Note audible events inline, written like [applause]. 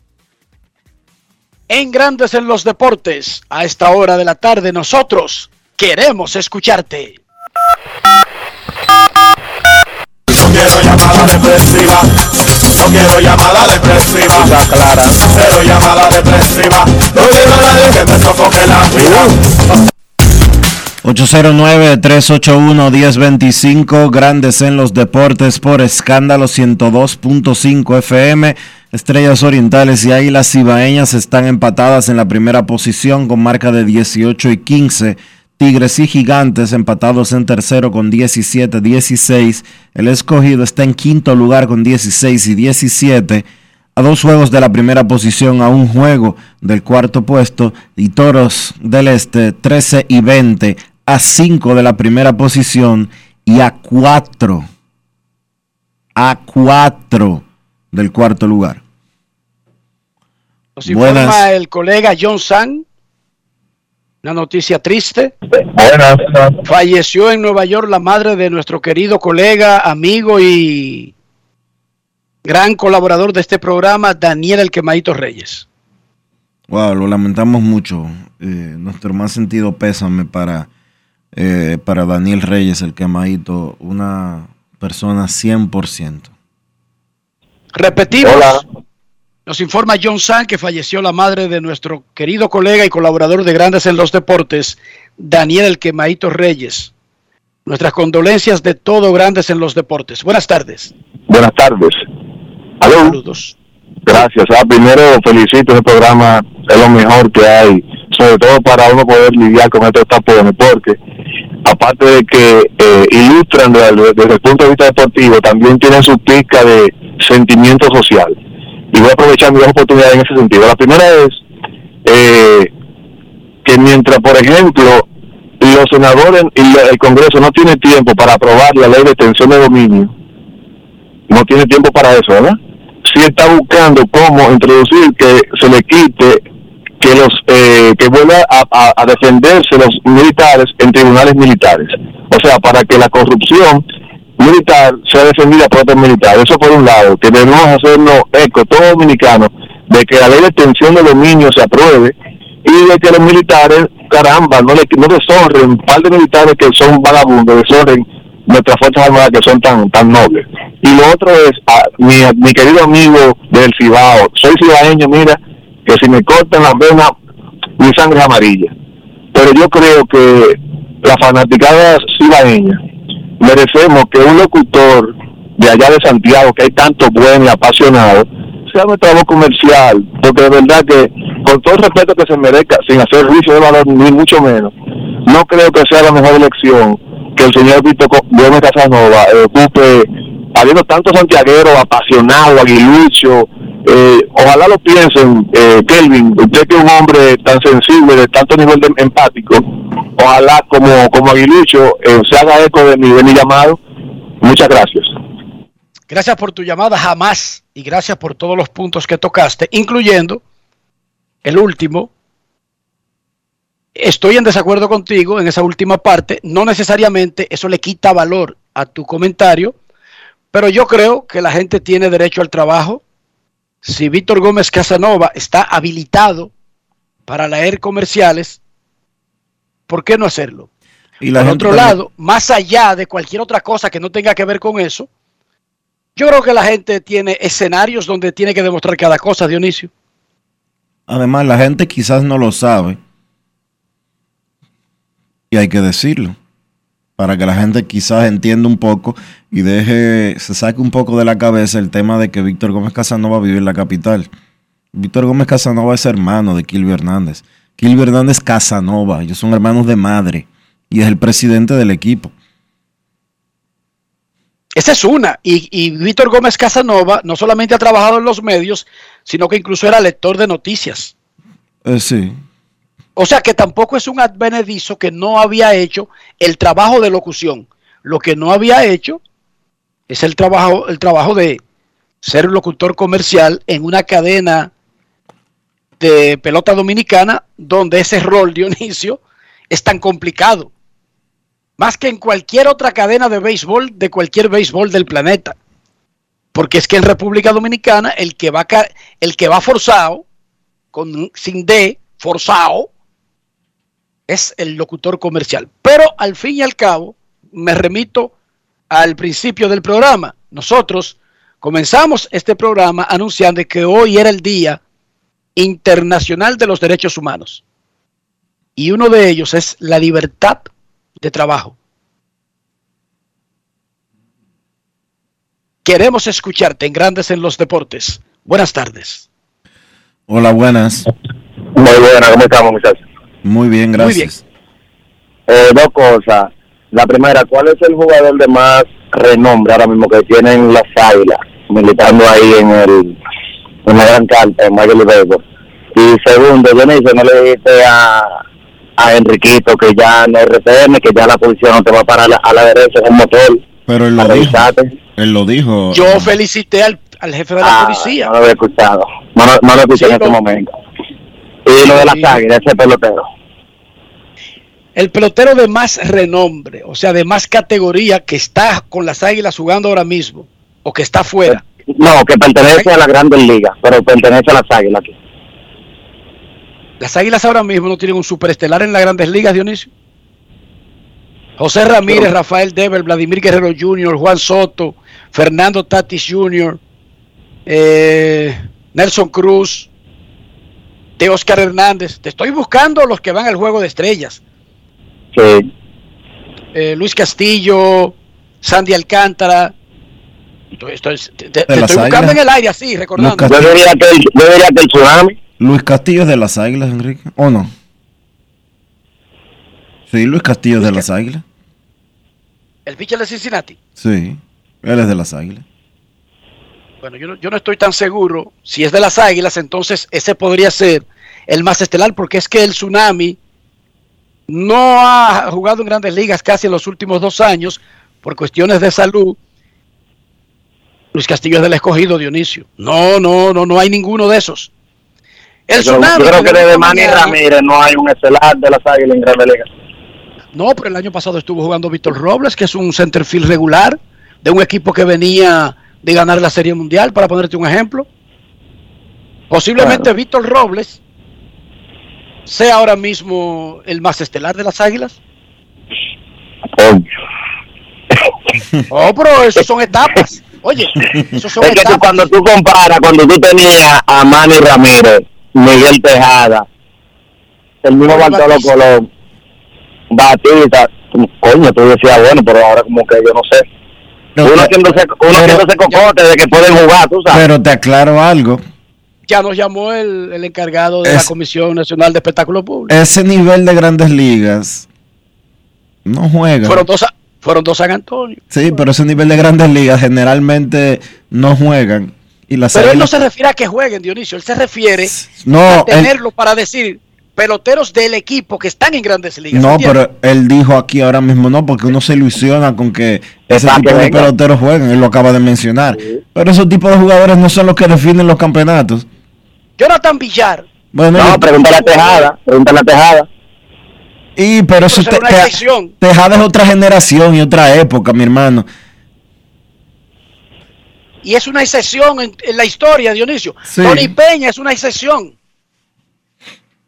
En Grandes en los Deportes, a esta hora de la tarde, nosotros queremos escucharte. No quiero llamada depresiva. No quiero llamada depresiva. clara. Cero llamada depresiva. No quiero a nadie que me sofoque la vida. 809-381-1025, Grandes en los Deportes por escándalo 102.5 FM. Estrellas Orientales y Águilas Cibaeñas están empatadas en la primera posición con marca de 18 y 15. Tigres y Gigantes empatados en tercero con 17-16. El escogido está en quinto lugar con 16 y 17. A dos juegos de la primera posición, a un juego del cuarto puesto. Y Toros del Este 13 y 20. A 5 de la primera posición y a 4. A 4 del cuarto lugar. Nos informa el colega John San. Una noticia triste. Buenas. Falleció en Nueva York la madre de nuestro querido colega, amigo y gran colaborador de este programa, Daniel El Quemadito Reyes. Wow, lo lamentamos mucho. Eh, nuestro más sentido pésame para, eh, para Daniel Reyes, el quemadito, una persona 100%. Repetimos. Nos informa John San que falleció la madre de nuestro querido colega y colaborador de Grandes en los Deportes, Daniel El Quemadito Reyes. Nuestras condolencias de todo Grandes en los Deportes. Buenas tardes. Buenas tardes. ¿Aló? Saludos. Gracias. Ah, primero felicito el programa, es lo mejor que hay, sobre todo para uno poder lidiar con estos tapones, porque aparte de que eh, ilustran desde, desde el punto de vista deportivo, también tienen su pizca de sentimiento social. Y voy a aprovechar mis oportunidades en ese sentido. La primera es eh, que mientras, por ejemplo, los senadores y el Congreso no tiene tiempo para aprobar la ley de extensión de dominio, no tiene tiempo para eso, ¿verdad? Sí está buscando cómo introducir que se le quite que los eh, que vuelva a defenderse los militares en tribunales militares. O sea, para que la corrupción militar sea defendida por otros militares. Eso por un lado, que debemos hacernos eco, todos dominicanos, de que la ley de extensión de dominio se apruebe y de que los militares, caramba, no, le, no deshonren, un par de militares que son vagabundos, deshonren nuestras fuerzas armadas que son tan tan nobles. Y lo otro es, a mi, mi querido amigo del Cibao, soy cibaeño, mira, que si me cortan las venas, mi sangre es amarilla. Pero yo creo que la fanaticada cibaeña merecemos que un locutor de allá de Santiago, que hay tantos buenos y apasionados, sea nuestra voz comercial, porque de verdad que, con todo el respeto que se merezca, sin hacer juicio de valor, ni mucho menos, no creo que sea la mejor elección que el señor Víctor Gómez Casanova eh, ocupe, habiendo tantos santiagueros apasionados, aguiluchos, eh, ojalá lo piensen, eh, Kelvin, usted que es un hombre tan sensible, de tanto nivel de empático, ojalá como, como aguilucho eh, se haga eco de mi, de mi llamado. Muchas gracias. Gracias por tu llamada, jamás. Y gracias por todos los puntos que tocaste, incluyendo el último. Estoy en desacuerdo contigo en esa última parte. No necesariamente eso le quita valor a tu comentario, pero yo creo que la gente tiene derecho al trabajo. Si Víctor Gómez Casanova está habilitado para leer comerciales, ¿por qué no hacerlo? Y Por otro también- lado, más allá de cualquier otra cosa que no tenga que ver con eso, yo creo que la gente tiene escenarios donde tiene que demostrar cada cosa, Dionisio. Además, la gente quizás no lo sabe. Y hay que decirlo. Para que la gente quizás entienda un poco y deje, se saque un poco de la cabeza el tema de que Víctor Gómez Casanova vive en la capital. Víctor Gómez Casanova es hermano de Kilvio Hernández. Kilvio Hernández Casanova, ellos son hermanos de madre y es el presidente del equipo. Esa es una. Y, y Víctor Gómez Casanova no solamente ha trabajado en los medios, sino que incluso era lector de noticias. Eh, sí, O sea que tampoco es un advenedizo que no había hecho el trabajo de locución. Lo que no había hecho es el trabajo, el trabajo de ser locutor comercial en una cadena de pelota dominicana donde ese rol, [laughs] Dionisio, es tan complicado. Más que en cualquier otra cadena de béisbol, de cualquier béisbol del planeta. Porque es que en República Dominicana el que va, el que va forzado, con, sin D, forzado, es el locutor comercial. Pero al fin y al cabo, me remito al principio del programa. Nosotros, Comenzamos este programa anunciando que hoy era el Día Internacional de los Derechos Humanos. Y uno de ellos es la libertad de trabajo. Queremos escucharte en Grandes en los Deportes. Buenas tardes. Hola, buenas. Muy buena, ¿cómo estamos, muchachos? Muy bien, gracias. Eh, dos cosas. La primera, ¿cuál es el jugador de más renombre ahora mismo que tienen las águilas militando ahí en el en la gran carta en Major League? Y segundo, Dionisio, no le dijiste a, a Enriquito que ya no RTM, que ya la posición no te va a parar a la, a la derecha con motor. Pero él lo dijo. Él lo dijo. Yo felicité al, al jefe de la Ah, policía. No lo había escuchado. No, lo- no lo escuché Sí, en este momento. Y lo de las águilas, ese pelotero. El pelotero de más renombre, o sea, de más categoría que está con las águilas jugando ahora mismo, o que está fuera. No, que pertenece a la Grandes Ligas, pero pertenece a las águilas aquí. Las águilas ahora mismo no tienen un superestelar en las grandes ligas, Dionisio. José Ramírez, Rafael Dever, Vladimir Guerrero Jr., Juan Soto, Fernando Tatis Jr., eh, Nelson Cruz, de Oscar Hernández. Te estoy buscando los que van al juego de estrellas. Sí. Eh, Luis Castillo, Sandy Alcántara. Estoy, estoy- te, estoy buscando Águilas. en el aire así, recordando. Lucas- Yo diría que el, yo diría que el tsunami. Luis Castillo es de las Águilas, Enrique. ¿O no? Sí, Luis Castillo es de las Águilas. El pitcher de Cincinnati. Sí, él es de las Águilas. Bueno, yo no, yo no estoy tan seguro. Si es de las águilas, entonces ese podría ser el más estelar, porque es que el Tsunami no ha jugado en grandes ligas casi en los últimos dos años por cuestiones de salud. Luis Castillo es del escogido, Dionisio. No, no, no, no hay ninguno de esos. El Yo, yo Tsunami. creo que de desde Manny Ramírez no hay un estelar de las águilas en Grandes Ligas. No, pero el año pasado estuvo jugando Víctor Robles, que es un centerfield regular de un equipo que venía de ganar la Serie Mundial, para ponerte un ejemplo. Posiblemente Víctor Robles sea ahora mismo el más estelar de las Águilas. Oh, pero eso son etapas. Oye, eso son Es que tú, etapas. cuando tú comparas, cuando tú tenías a Manny Ramírez, Miguel Tejada, el mismo Bartolo Colón, Batista, coño, tú decías, bueno, pero ahora como que yo no sé. Pero- uno haciéndose, uno haciéndose cocote de que pueden jugar, tú sabes. Pero te aclaro algo. Ya nos llamó el, el encargado de la Comisión Nacional de Espectáculo Público. Ese nivel de grandes ligas no juega. Fueron dos, a- fueron dos San Antonio. Sí, pero ese nivel de grandes ligas generalmente no juegan. Y las Pero él no se refiere a que jueguen, Dionisio. Él se refiere No, a él- tenerlo para decir peloteros del equipo que están en grandes ligas. No, ¿entiendes? pero él dijo aquí ahora mismo no, porque uno se ilusiona con que ese Exacto, tipo de venga. peloteros jueguen, él lo acaba de mencionar. Pero esos tipos de jugadores no son los que definen los campeonatos. Jonathan Villar. Bueno, No, y- pregúntale a Tejada, pregúntale a Tejada. y pero eso te- una te- excepción. Tejada es otra generación y otra época, mi hermano. Y es una excepción en, en la historia, Dionisio. Sí. Tony Peña es una excepción.